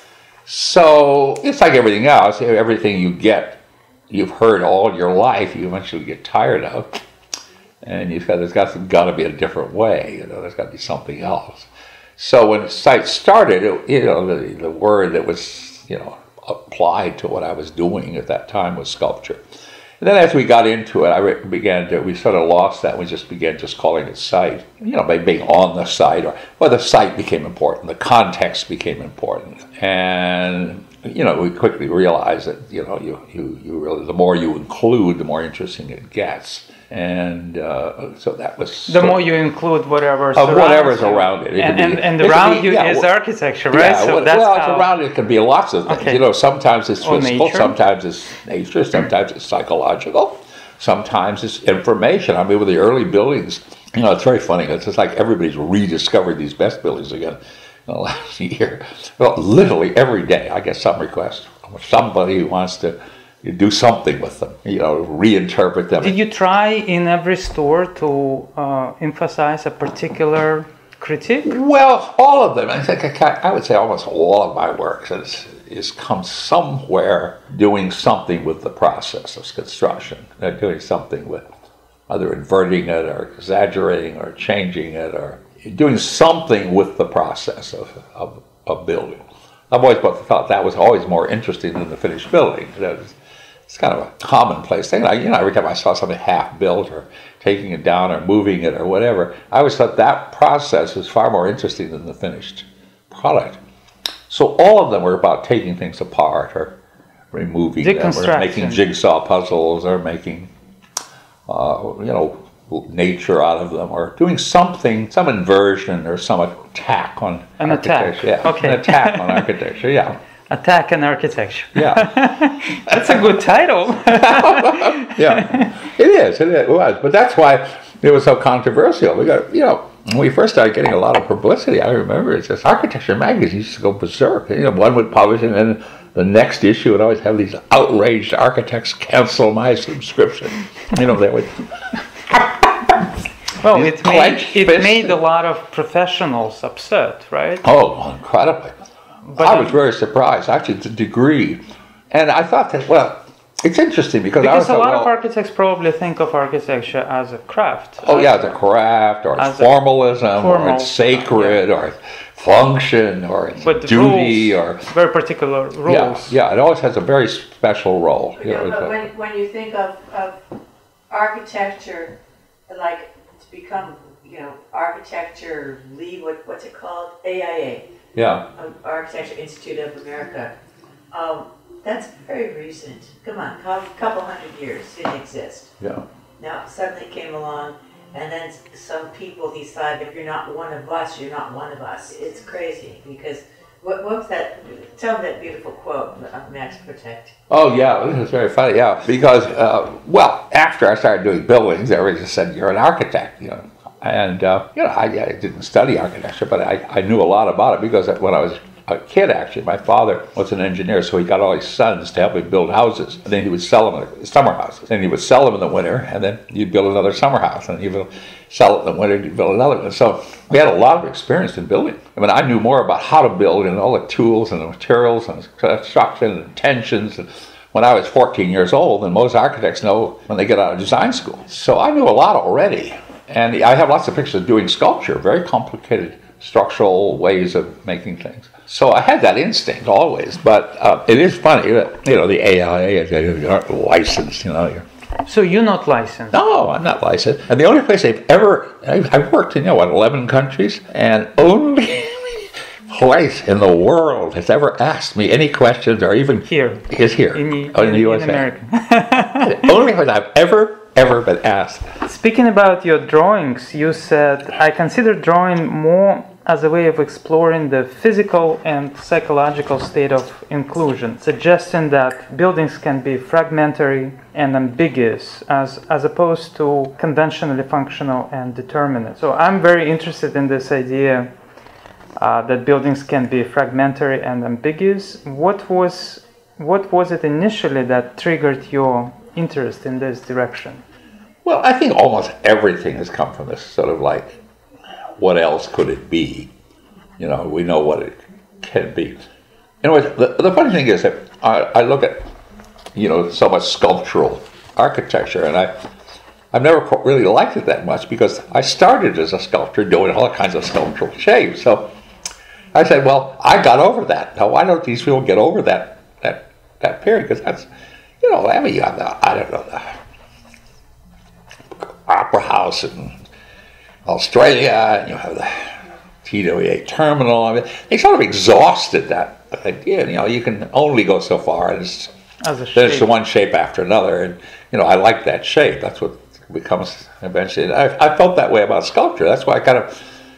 So it's like everything else. Everything you get, you've heard all your life, you eventually get tired of, and you've got there's got, got to be a different way. You know, there's got to be something else. So when the site started, it, you know, the, the word that was you know applied to what I was doing at that time was sculpture. And then as we got into it, I began to, we sort of lost that. We just began just calling it site, you know, by being on the site or, well, the site became important, the context became important. And, you know, we quickly realized that, you know, you, you, you really, the more you include, the more interesting it gets and uh, so that was the more you include whatever whatever's around it, it and, and, be, and around be, you yeah, is architecture, right? Yeah, so well, well how... around it can be lots of things. Okay. You know, sometimes it's physical, sometimes it's nature, sometimes it's psychological, sometimes it's information. I mean, with the early buildings, you know, it's very funny. It's just like everybody's rediscovered these best buildings again in the last year. Well, literally every day, I get some request from somebody who wants to you do something with them, you know, reinterpret them. Did you try in every store to uh, emphasize a particular critique? Well, all of them. I think I, I would say almost all of my work is, is come somewhere doing something with the process of construction. They're doing something with either inverting it or exaggerating or changing it or doing something with the process of, of, of building. I've always thought that was always more interesting than the finished building it's kind of a commonplace thing. Like, you know, every time I saw something half built or taking it down or moving it or whatever, I always thought that process was far more interesting than the finished product. So all of them were about taking things apart or removing them or making jigsaw puzzles or making, uh, you know, nature out of them or doing something, some inversion or some attack on an architecture. Attack. Yeah, okay. an attack on architecture. Yeah. Attack and Architecture. Yeah. that's a good title. yeah, it is. It, was. But that's why it was so controversial. We got, you know, when we first started getting a lot of publicity, I remember it's just Architecture magazine used to go berserk. You know, one would publish it and then the next issue would always have these outraged architects cancel my subscription. You know, they would. well, it made, it made a lot of professionals upset, right? Oh, incredibly. But I was very surprised, actually, to degree. And I thought that, well, it's interesting because, because a lot well, of architects probably think of architecture as a craft. Oh yeah, as a craft, or as formalism, formal, or it's sacred, yeah. or function, or it's but duty, rules, or very particular rules. Yeah, yeah, it always has a very special role. Yeah, but when, when you think of, of architecture, like to become, you know, architecture lead, what, what's it called? AIA yeah. Architecture Institute of America. Um, that's very recent. Come on, a couple hundred years didn't exist. Yeah. Now suddenly came along, and then some people decide if you're not one of us, you're not one of us. It's crazy because what, what was that? Tell me that beautiful quote of Max Protetch. Oh yeah, this is very funny. Yeah, because uh, well, after I started doing buildings, everybody just said you're an architect. You know, and, uh, you know, I, I, didn't study architecture, but I, I knew a lot about it because when I was a kid, actually, my father was an engineer, so he got all his sons to help him build houses. And then he would sell them in summer houses. And he would sell them in the winter, and then you'd build another summer house. And he'd sell it in the winter, you'd build another one. So we had a lot of experience in building. I mean, I knew more about how to build and all the tools and the materials and construction and tensions and when I was 14 years old than most architects know when they get out of design school. So I knew a lot already. And I have lots of pictures of doing sculpture, very complicated structural ways of making things. So I had that instinct always, but uh, it is funny that, you know, the AIA, you aren't licensed, you know, you're So you're not licensed. No, I'm not licensed. And the only place I've ever, I've, I've worked in, you know, what, 11 countries, and only place in the world has ever asked me any questions or even Here. is here In, the- oh, in in- the in USA. America. the only place I've ever, ever been asked. Speaking about your drawings, you said, I consider drawing more as a way of exploring the physical and psychological state of inclusion, suggesting that buildings can be fragmentary and ambiguous as, as opposed to conventionally functional and determinate. So I'm very interested in this idea uh, that buildings can be fragmentary and ambiguous. What was, what was it initially that triggered your interest in this direction? Well, I think almost everything has come from this sort of like, what else could it be? You know, we know what it can be. Anyways, the, the funny thing is that I, I look at, you know, so much sculptural architecture, and I, I've never really liked it that much because I started as a sculptor doing all kinds of sculptural shapes. So I said, well, I got over that. Now, why don't these people get over that that that period? Because that's, know, I mean, you have the, I don't know, the opera house in Australia, and you have the TWA terminal. I mean, they sort of exhausted that idea. You know, you can only go so far, and it's As a there's shape. one shape after another, and you know, I like that shape. That's what becomes eventually. I, I felt that way about sculpture. That's why I kind of,